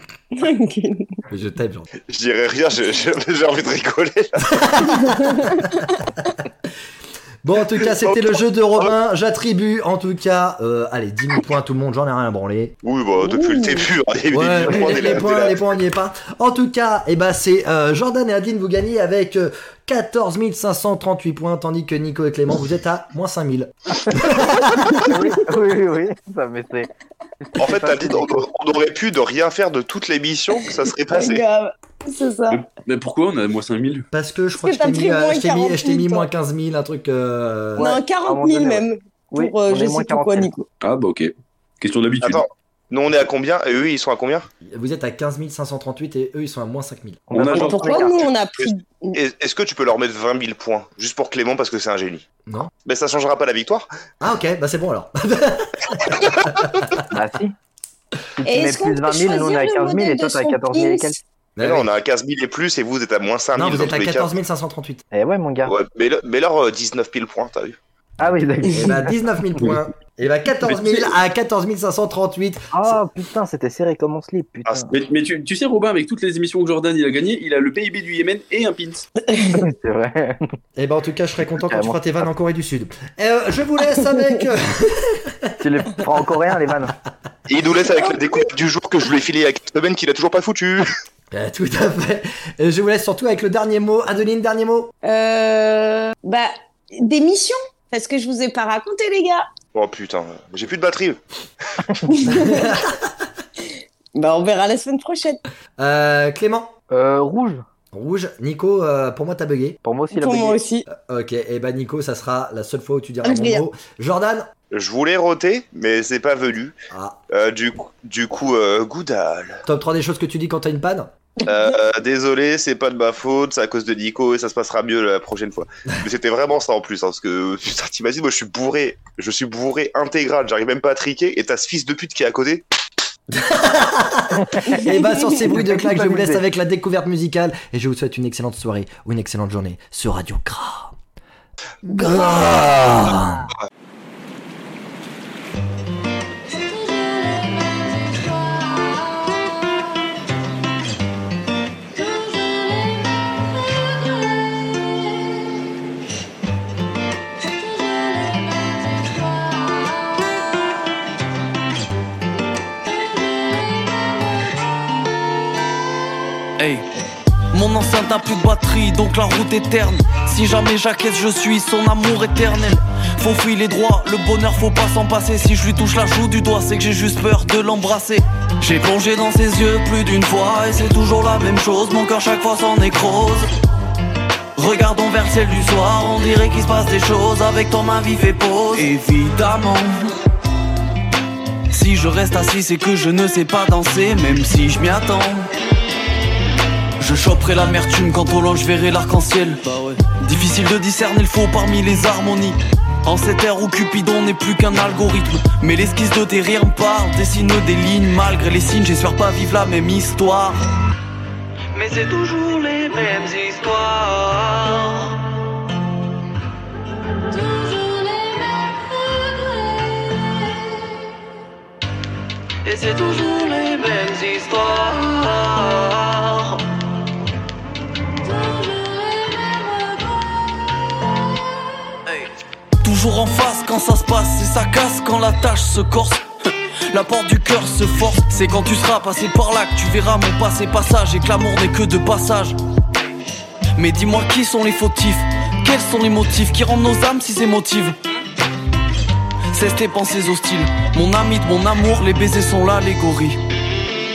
Mais je t'aime, genre. Je dirais rien, j'ai j'ai- j'ai envie de rigoler. Bon, en tout cas, c'était le jeu de Robin. J'attribue, en tout cas, euh, allez, 10 000 points à tout le monde, j'en ai rien à branler. Oui, bah, depuis le début, hein, il y a eu Ouais, des millions, on est les, les là, points, on est les là. points, on n'y est pas. En tout cas, eh ben, c'est euh, Jordan et Adeline, vous gagnez avec euh, 14 538 points, tandis que Nico et Clément, vous êtes à moins 5 000. oui, oui, oui, ça mais c'est. En fait, t'as dit, on, on aurait pu de rien faire de toute l'émission, ça serait passé. Grave, euh, c'est ça. Mais pourquoi on a moins 5000 Parce que je crois que Parce je t'ai que mis, t'as euh, pris je t'ai moins mis, je t'ai mis 48, moins toi. 15 000, un truc. euh, Ouais, à un non, moment 40 donné, 000 ouais. même, Oui, pour euh, on est je moins sais plus quoi, 47. Nico. Ah bah ok. Question d'habitude. Attends, nous on est à combien Et eux, ils sont à combien Vous êtes à 15 538 et eux, ils sont à moins 5 000. On On a a pris genre- le Pourquoi premier nous, on a pris... Et- Est-ce que tu peux leur mettre 20 000 points Juste pour Clément, parce que c'est un génie. Non. Mais ça changera pas la victoire. Ah, ok, bah c'est bon alors. quart. Ah si. Si tu Et mets est-ce qu'on plus peut 20 000, nous on est à choisir le 15 000 et modèle toi de t'as son 14 000 et pins quelques. Mais là, on a à 15 000 et plus, et vous êtes à moins 5 000 Eh Euh, Non, vous dans êtes tous à les cas. 14 538. Eh ouais, mon gars. Ouais, mais, le- mais leur euh, 19 000 points, t'as vu Ah oui, d'accord. Et bah 19 000 points. Et bah 14 000 à 14 538. Ah putain, c'était serré comme on se lit, putain. Ah, c'est- Mais, mais tu, tu sais, Robin, avec toutes les émissions que Jordan il a gagné, il a le PIB du Yémen et un pins. c'est vrai. Et bah en tout cas, je serais content quand tu Carrément. feras tes vannes en Corée du Sud. Euh, je vous laisse avec. tu les prends en coréen, les vannes. Et il nous laisse avec la découpe du jour que je lui ai filé il y a quelques semaines qu'il a toujours pas foutu. Euh, tout à fait. Euh, Je vous laisse surtout avec le dernier mot. Adeline, dernier mot. Euh, bah, des missions, parce que je vous ai pas raconté, les gars. Oh putain, j'ai plus de batterie. Bah, on verra la semaine prochaine. Euh, Clément. Euh, rouge. Rouge. Nico, euh, pour moi, t'as bugué. Pour moi aussi, la Pour moi baguette. aussi. Ok, et bah Nico, ça sera la seule fois où tu diras Ah, mon je vais- mot. Jordan. Je voulais roter, mais c'est pas venu. Ah, Euh, du, coup- du coup, euh, Goudal. top 3 des choses que tu dis quand t'as une panne. Euh, désolé, c'est pas de ma faute, c'est à cause de Nico et ça se passera mieux la prochaine fois. Mais c'était vraiment ça en plus, hein, parce que putain, t'imagines, moi je suis bourré, je suis bourré intégral, j'arrive même pas à triquer et t'as ce fils de pute qui est à côté. Et bah sur ces bruits de claques, je vous laisse Culpabilisé. avec la découverte musicale et je vous souhaite une excellente soirée ou une excellente journée sur Radio Gras. Gras. Hey. Mon enceinte a plus de batterie, donc la route est terne. Si jamais j'acquiesce, je suis son amour éternel. Faut fuir les droits, le bonheur faut pas s'en passer. Si je lui touche la joue du doigt, c'est que j'ai juste peur de l'embrasser. J'ai plongé dans ses yeux plus d'une fois, et c'est toujours la même chose. Mon cœur chaque fois s'en nécrose. Regardons vers le ciel du soir, on dirait qu'il se passe des choses. Avec ton main vive et pause. Évidemment. Si je reste assis, c'est que je ne sais pas danser, même si je m'y attends. Je choperai l'amertume quand au loin je verrai l'arc-en-ciel. Difficile de discerner le faux parmi les harmonies. En cette ère où Cupidon n'est plus qu'un algorithme. Mais l'esquisse de tes rires me parle, dessine des lignes malgré les signes. J'espère pas vivre la même histoire. Mais c'est toujours les mêmes histoires. Et c'est toujours les mêmes histoires. Hey. Toujours en face quand ça se passe et ça casse quand la tâche se corse. La porte du cœur se force, c'est quand tu seras passé par là que tu verras mon passé passage et que l'amour n'est que de passage. Mais dis-moi qui sont les fautifs, quels sont les motifs qui rendent nos âmes si émotives Cesse tes pensées hostiles, mon ami de mon amour, les baisers sont l'allégorie.